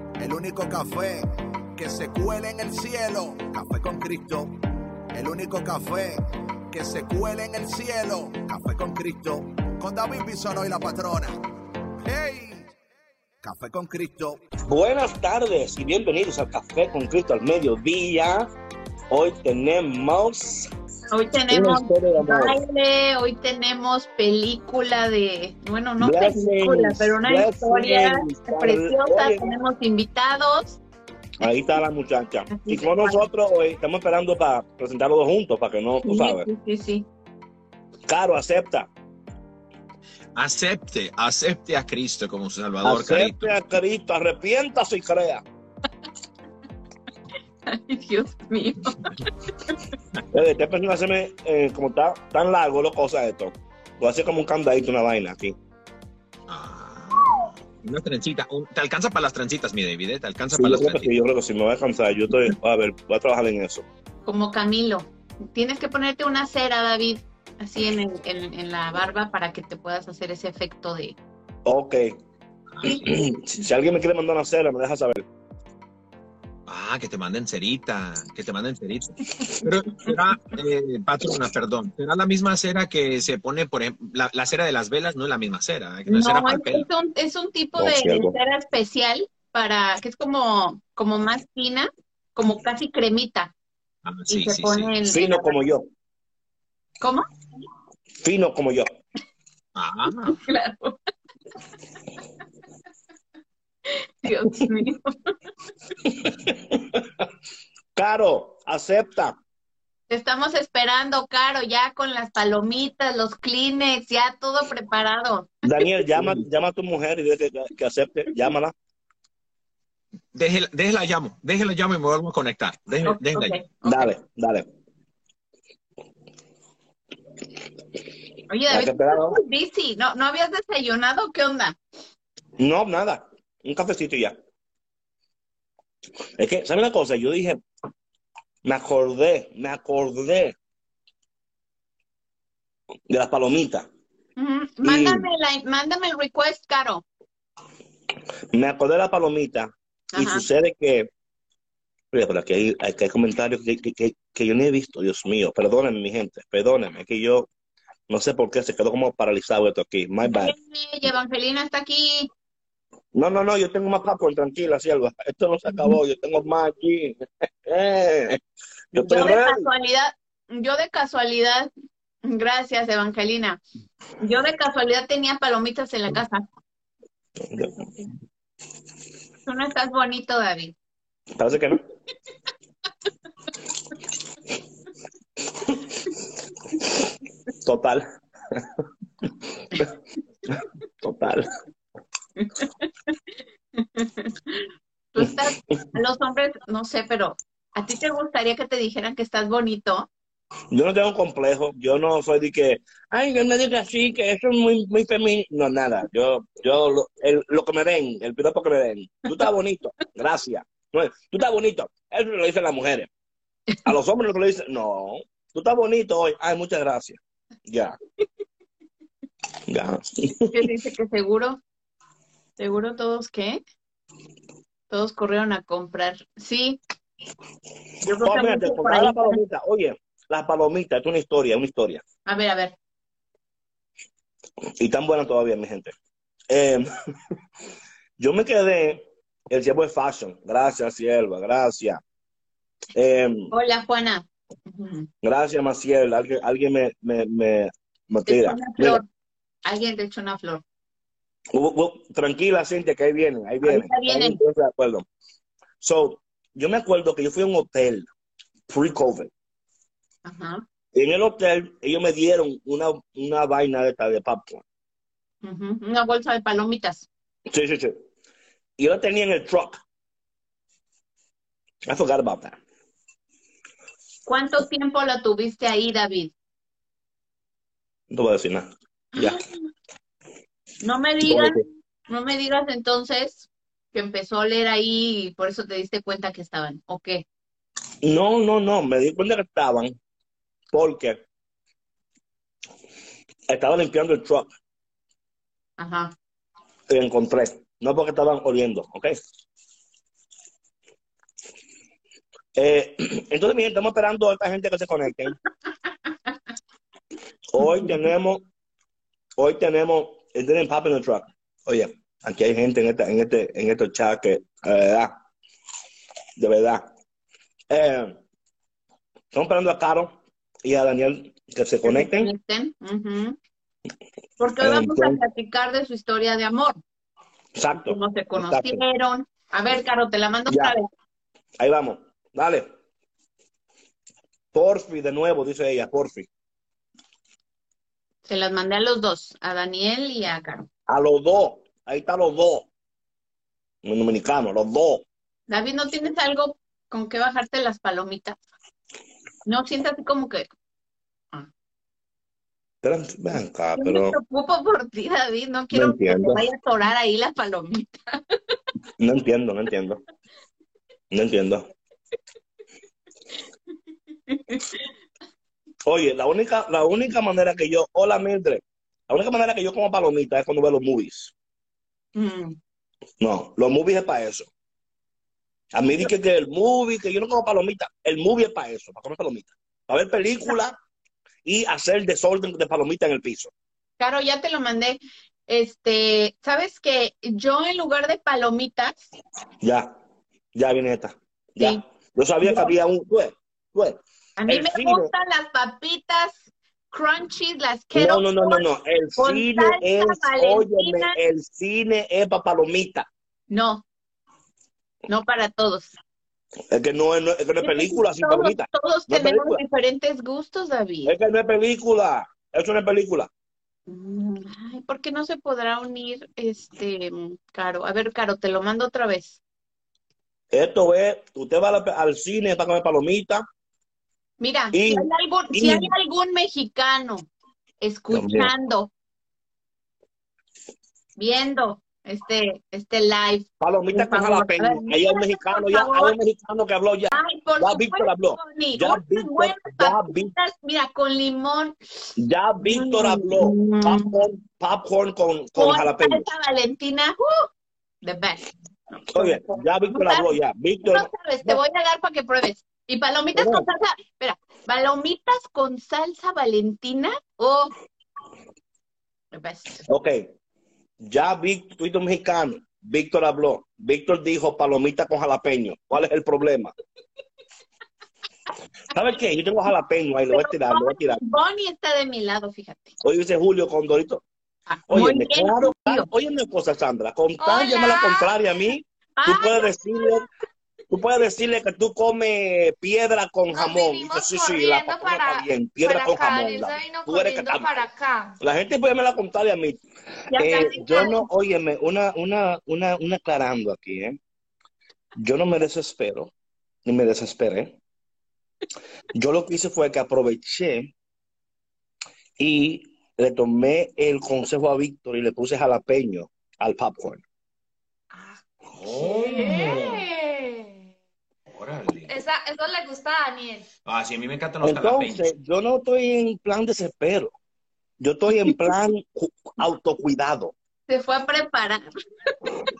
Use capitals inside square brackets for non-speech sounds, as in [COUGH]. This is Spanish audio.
El único café que se cuele en el cielo. Café con Cristo. El único café que se cuele en el cielo. Café con Cristo. Con David Bisono y la patrona. ¡Hey! Café con Cristo. Buenas tardes y bienvenidos al Café con Cristo al mediodía. Hoy tenemos Hoy tenemos baile, hoy tenemos película de, bueno, no película, pero una historia preciosa. oye. Tenemos invitados. Ahí está la muchacha. Así Y bueno. nosotros hoy estamos esperando para presentarlos juntos, para que no, tú Sí, sabes. sí, sí, sí. Caro, acepta. Acepte, acepte a Cristo como su Salvador, Carito. Acepte a Cristo, arrepiéntase y crea. [LAUGHS] Ay, Dios mío. Este persona se me, eh, como está tan largo, lo cosa esto. Voy a hacer como un candadito, una vaina aquí. Ah, una trencita. un- te alcanza para las trencitas, mi David, ¿eh? Te alcanza Sí, para las sí, trencitas. yo creo que sí, me voy a cansar. Yo estoy, a ver, voy a trabajar en eso. Como Camilo. Tienes que ponerte una cera, David, así en, el- en, en la barba para que te puedas hacer ese efecto de... Ok. si, [CLEARS THROAT] si alguien me quiere mandar una cera, me deja saber. Ah, que te manden cerita, que te manden cerita. Pero será, eh, patrona, perdón, será la misma cera que se pone, por ejemplo, la, la cera de las velas no es la misma cera, ¿eh? No, cera para es, un, es un tipo No, de, cera especial para que es como, como más fina, como casi cremita. Ah, y sí, se sí, pone sí. en- Fino como yo. ¿Cómo? Fino como yo. Ah, [LAUGHS] Claro. Dios mío. [LAUGHS] Caro, acepta. Te estamos esperando, Caro, ya con las palomitas, los Kleenex, ya todo preparado. Daniel, llama, llama a tu mujer y dile que, que acepte. Llámala. déjela, déjela llamo, déjela llamo y me vuelvo a conectar. Déjela, Ok, déjela ok, llamo. ok. Dale, dale. Oye, David, estás muy busy. ¿No, ¿No habías desayunado? ¿Qué onda? No, nada. Un cafecito y ya. Es que, ¿sabes una cosa? Yo dije, me acordé, me acordé de las palomitas. Ujú. Mándame, la, mándame el request, Caro. Me acordé de las palomitas y sucede que, por aquí hay, que hay comentarios que, que, que- que yo no he visto, Dios mío. Perdónenme, mi gente, perdónenme, que yo no sé por qué se quedó como paralizado esto aquí. My bad. Evangelina está aquí. No, no, no, yo tengo más popcorn, tranquila, sierva. Esto no se acabó, yo tengo más aquí. [LAUGHS] Eh, yo estoy Yo de ready. casualidad, yo de casualidad, gracias Evangelina. Yo de casualidad tenía palomitas en la casa. Tú no estás bonito, David. Parece que no. Total. [LAUGHS] Total. Tú estás, los hombres, no sé, pero ¿a ti te gustaría que te dijeran que estás bonito? Yo no tengo complejo, yo no soy de que, ay, que me diga así, que eso es muy, muy femenino. No, nada. Yo, yo, lo, el- lo que me den, el piropo que me den. Tú estás bonito, gracias. Tú estás bonito. Eso lo dicen las mujeres. A los hombres lo dicen, no, tú estás bonito hoy. Ay, muchas gracias. Ya. Ya. Que dice que seguro, seguro todos qué? Todos corrieron a comprar. Sí. Yo creo que por ahí la palomita. Oye, las palomitas, es una historia, una historia. A ver, a ver. Y tan buena todavía, mi gente. Eh, [LAUGHS] yo me quedé, el siervo de fashion. Gracias, sierva, gracias. Eh, Hola, Juana. Gracias, Maciel. Alguien, alguien me, me, me, me tira. Alguien te echó una flor. Tranquila, Cintia, que ahí vienen, ahí vienen. Vienen. Ahí estoy de acuerdo. So, yo me acuerdo que yo fui a un hotel pre-COVID. Ajá. Y en el hotel, ellos me dieron una, una vaina de de popcorn. Ujú. Una bolsa de palomitas. Sí, sí, sí. Y yo lo tenía en el truck. I forgot about that. ¿Cuánto tiempo lo tuviste ahí, David? No voy a decir nada. Ya. [GASPS] [LAUGHS] No me digas, no me digas entonces que empezó a oler ahí y por eso te diste cuenta que estaban, ¿o qué? No, no, no. Me di cuenta que estaban porque estaba limpiando el truck Ajá. y encontré. No porque estaban oliendo, ¿ok? Eh, [CLEARS THROAT] entonces, miren, estamos esperando a esta gente que se conecten. [LAUGHS] Hoy tenemos, hoy tenemos, it didn't pop in the truck. Oye, aquí hay gente en este, en este, en este chat que, de verdad, de verdad. Eh, estamos esperando a Caro y a Daniel que se conecten. Conecten. Ujú. Porque hoy vamos a platicar de su historia de amor, Exacto. cómo se exacto. conocieron. A ver, Caro, te la mando otra vez. Ahí vamos. Dale. Porfi, de nuevo, dice ella, porfi. Se las mandé a los dos, a Daniel y a Caro. A los dos. Ahí están los dos. Los dominicanos, los dos. David, ¿no tienes algo con que bajarte las palomitas? No sientes así como que Pero, acá, yo me pero preocupo por ti, David, no quiero que te vaya a atorar ahí la palomita. no entiendo, no entiendo. No entiendo. [LAUGHS] Oye, la única, la única manera que yo, hola Mildred, la única manera que yo como palomita es cuando veo los movies. Mm. No, los movies es para eso. A mí dije que el movie, que yo no como palomita, el movie es para eso, para comer palomita. Para ver películas y hacer desorden de palomita en el piso. Caro, ya te lo mandé. Este, ¿sabes que Yo en lugar de palomitas, Ya, ya viene esta. Ya. Sí. Yo sabía que había un. Tú tú. A mí El me gustan las papitas crunchy, las No, Kettle no, no, no, Corn. no. El cine es, óyeme, el cine es para palomita. No, no para todos. Es que no es, no- es que no es película sin palomita. todos No tenemos película. diferentes gustos, David. Es que no es película. Eso no es película. Mm, Ay, ¿por qué no se podrá unir este Caro? A ver, Caro, te lo mando otra vez. Esto es, usted va a la- al cine para comer palomita. Mira, Y- si hay algún, y- si hay algún mexicano escuchando, viendo este, este live, Palomita con jalapeño. Ahí hay un mexicano, ya hay un mexicano que habló ya. ay, por Ya Víctor habló. Ya Víctor- ya mira, con limón, Ya Víctor habló. Mm. Popcorn, popcorn con, con con jalapeño. Valentina, ¡uh! the best. Oye, ya Víctor habló ya. Víctor, no sabes, te voy a dar para que pruebes. Y palomitas con salsa, espera, palomitas con salsa Valentina, oh, the best. ok. Ya Víctor, mexicano. Víctor habló. Víctor dijo palomita con jalapeño. ¿Cuál es el problema? ¿Sabes qué? Yo tengo jalapeño ahí, lo voy a tirar, lo voy a tirar. Bonnie está de mi lado, fíjate. Hoy dice Julio con Dorito. Ah, Oye, bien, claro, una cosa, Sandra, con tal la contraria a mí, tú puedes decirle, tú puedes decirle que tú comes piedra con jamón. vinimos Dice, sí, sí, la corriendo papaya está para, bien, piedra para con acá, jamón. Daniel la- se vino Tú eres que corriendo está- para acá. La gente puede me la contraria a mí. Eh, yo no, óyeme, una, una, una, una aclarando aquí, ¿eh? Yo no me desespero, ni me desesperé. Yo lo que hice fue que aproveché y le tomé el consejo a Víctor y le puse jalapeño al popcorn. Oh, ¿Qué? Eso le gusta a Daniel. Ah, sí, a mí me encantan los. Entonces, yo no estoy en plan desespero. Yo estoy en plan cu- autocuidado. Se fue a preparar.